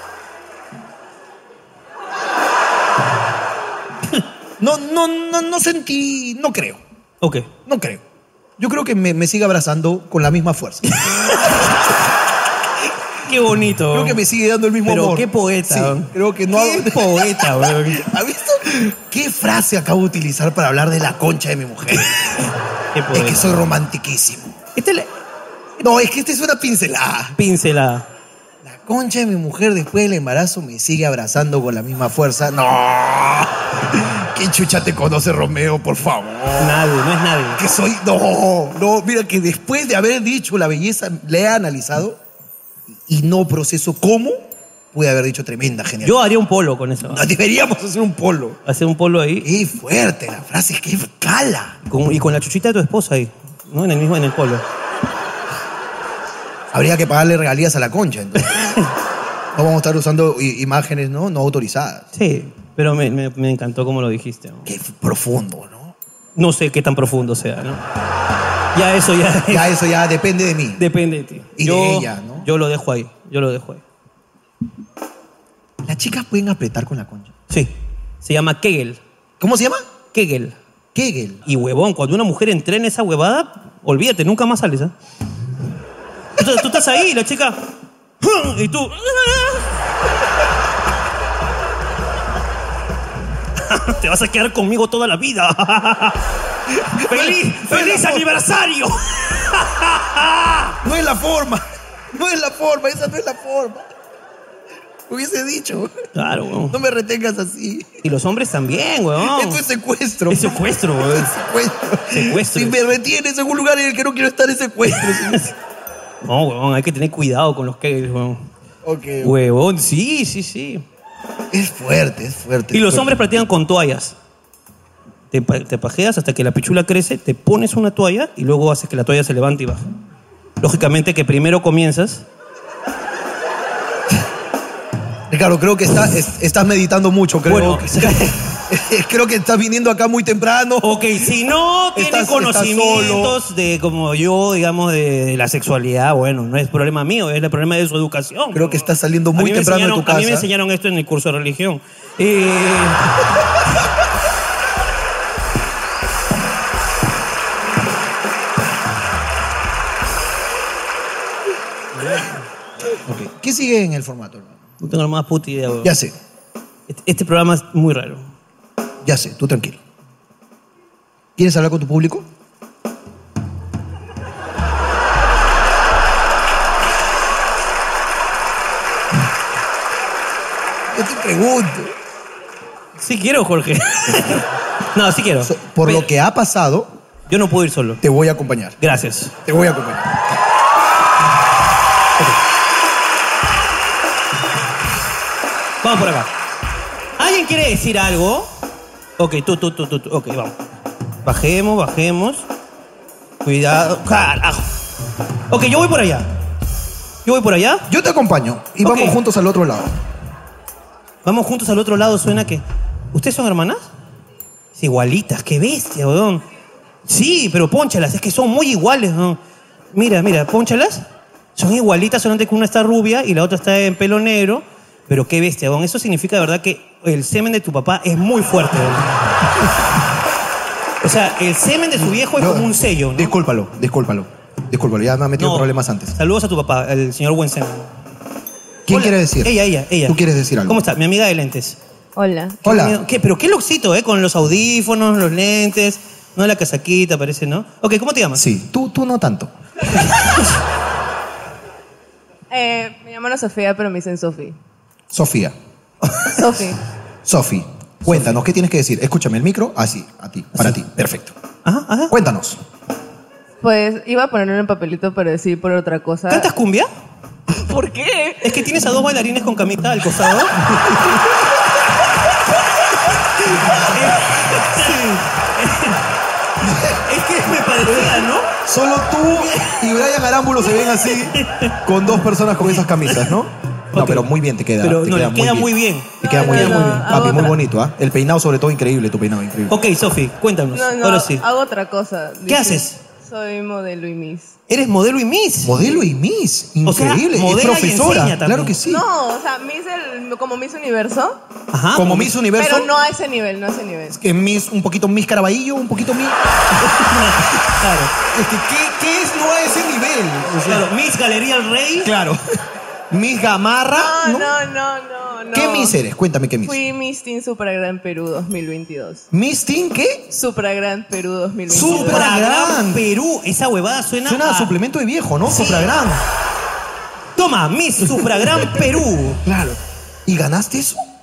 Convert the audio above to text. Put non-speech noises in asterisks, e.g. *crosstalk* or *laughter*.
No, no, no, no sentí. No creo. Ok. No creo. Yo creo que me, me sigue abrazando con la *laughs* misma fuerza. Qué bonito. Creo que me sigue dando el mismo Pero amor. qué poeta. Sí, creo que no *laughs* *laughs* Qué poeta, weón. ¿Has visto? ¿Qué frase acabo de utilizar para hablar de la concha de mi mujer? Qué Es que poeta. Este soy romantiquísimo. Esta es la No, es que esta es una pincelada. pincelada. La concha de mi mujer después del embarazo me sigue abrazando con la misma fuerza. No. *laughs* ¿Qué chucha te conoce Romeo, por favor? Nadie, no es nadie. Que soy... No, no, mira que después de haber dicho la belleza, le he analizado y no proceso cómo pude haber dicho tremenda, genial. Yo haría un polo con eso. No, deberíamos hacer un polo. Hacer un polo ahí Qué fuerte la frase, qué cala. con- y con la chuchita de tu esposa ahí, ¿no? En el mismo, en el polo. Habría que pagarle regalías a la concha, entonces. No vamos a estar usando i- imágenes ¿no? no autorizadas. Sí, pero me, me- me encantó como lo dijiste. ¿no? Qué f- profundo, ¿no? No sé qué tan profundo sea, ¿no? Ya eso ya, *laughs* Ya eso ya depende de mí. *laughs* depende de ti. Y de ella, ¿no? Yo lo dejo ahí, yo lo dejo ahí. Las chicas pueden apretar con la concha. Sí, se llama Kegel. ¿Cómo se llama? Kegel. Kegel. Y huevón, cuando una mujer entrena esa huevada, olvídate, nunca más sales, ¿ah? Entonces tú estás ahí, y la chica. Y tú. *laughs* Te vas a quedar conmigo toda la vida. *laughs* ¡Feliz, feliz *laughs* aniversario! No es la forma. *laughs* No es la forma, esa no es la forma. Hubiese dicho. *laughs* Claro, huevón. No me retengas así. Y los hombres también, huevón. Esto es secuestro. Es secuestro, huevón. secuestro. Secuestro. Si me retienes en un lugar en el que no quiero estar, *laughs* es secuestro. No, huevón, hay que tener cuidado con los kegels, huevón. ok. Huevón, sí, sí, sí. Es fuerte, es fuerte. Y es los fuerte. hombres practican con toallas. Te, pa- te pajeas hasta que la pichula crece, te pones una toalla y luego haces que la toalla se levante y baje. Lógicamente que primero comienzas. Ricardo, creo que está- es- estás meditando mucho, Bueno. creo. que- *laughs* creo que estás viniendo acá muy temprano. Ok, si no tienen Estás- estás conocimientos de como yo, digamos, de, de la sexualidad, bueno, no es problema mío, es el problema de su educación. Creo que estás saliendo muy A mí me temprano de enseñaron- tu A mí me casa. enseñaron esto en el curso de religión. Eh, Y- Ok. ¿Qué sigue en el formato, hermano? no tengo la más puta idea, weón. Ya sé, Este- este programa es muy raro. ya sé, tú tranquilo. ¿Quieres hablar con tu público? Yo te pregunto. Sí quiero, Jorge. *laughs* no, sí quiero. So- Por lo que ha pasado, Yo no puedo ir solo. te voy a acompañar. Gracias. Te voy a acompañar. Vamos por acá. ¿Alguien quiere decir algo? Ok, tú, tú, tú, tú. tú. Ok, vamos. Bajemos, bajemos. Cuidado. Carajo. Ok, yo voy por allá. Yo voy por allá. Yo te acompaño y Ok. vamos juntos al otro lado. Vamos juntos al otro lado. Suena que. ¿Ustedes son hermanas? Es igualitas. Qué bestia, weón. Sí, pero pónchalas. Es que son muy iguales, weón. Mira, mira, pónchalas. Son igualitas, solamente que una está rubia y la otra está en pelo negro. Pero qué bestia, weón. Eso significa de verdad que el semen de tu papá es muy fuerte, weón. O sea, el semen de su viejo es Yo- como un sello, ¿no? Discúlpalo, discúlpalo. Discúlpalo, ya me ha metido en No. problemas antes. Saludos a tu papá, el señor Buen Semen. ¿Quién Hola. quiere decir? Ella, ella, ella. ¿Tú quieres decir algo? ¿Cómo está? Mi amiga de lentes. Hola. Qué Hola. miedo. ¿Qué? Pero qué loxito, ¿eh? Con los audífonos, los lentes, no la casaquita, parece, ¿no? Ok, ¿cómo te llamas? Sí, tú, tú no tanto. Eh, me llamo Ana Sofía, pero me dicen Sofi. Sofía, Sofi. Sofi, cuéntanos, ¿qué tienes que decir? Escúchame el micro, así, a ti, para ti. Perfecto. Ajá, ajá. Cuéntanos. Pues iba a ponerlo en el papelito para decir por otra cosa. ¿Cantas cumbia? ¿Por qué? Es que tienes a dos bailarines con camita al costado. *laughs* es que me parecía, ¿no? Solo tú y Brian Arámbulo se ven así, con dos personas con esas camisas, ¿no? No, Ok. pero muy bien te queda. Pero te no, le queda muy bien. Te queda No, muy no, bien. no, hago Papi, muy otra. bonito, ¿ah? El peinado, sobre todo, increíble, tu peinado, increíble. Ok, Sofi, cuéntanos. No, no, Ahora sí. hago otra cosa. ¿Qué haces? Soy modelo y Miss. Eres modelo y Miss. Modelo y Miss, O sea, increíble. y modela y profesora, enseña también. claro que sí. No, o sea, Miss el- como Miss Universo, Ajá. Como Miss Universo, pero no a ese nivel, no a ese nivel. que Miss, un poquito Miss Caraballo, un poquito *laughs* Miss... Claro. Es que, ¿qué, qué es no a ese nivel? O sea, Claro, Miss Galería El Rey. claro. Miss Gamarra, Ah, No, Ah, ¿no? no, no, no, no. ¿Qué Miss eres? Cuéntame qué Miss. Fui Miss Teen Supra Gran Perú 2022. ¿Miss Teen qué? Supra Gran Perú 2022. Supra- Supra Gran Gran. Perú. Esa huevada suena, Suena a- a suplemento de viejo, ¿no? Supragran. Toma, Miss Supra Gran Perú. Claro. ¿Y ganaste eso?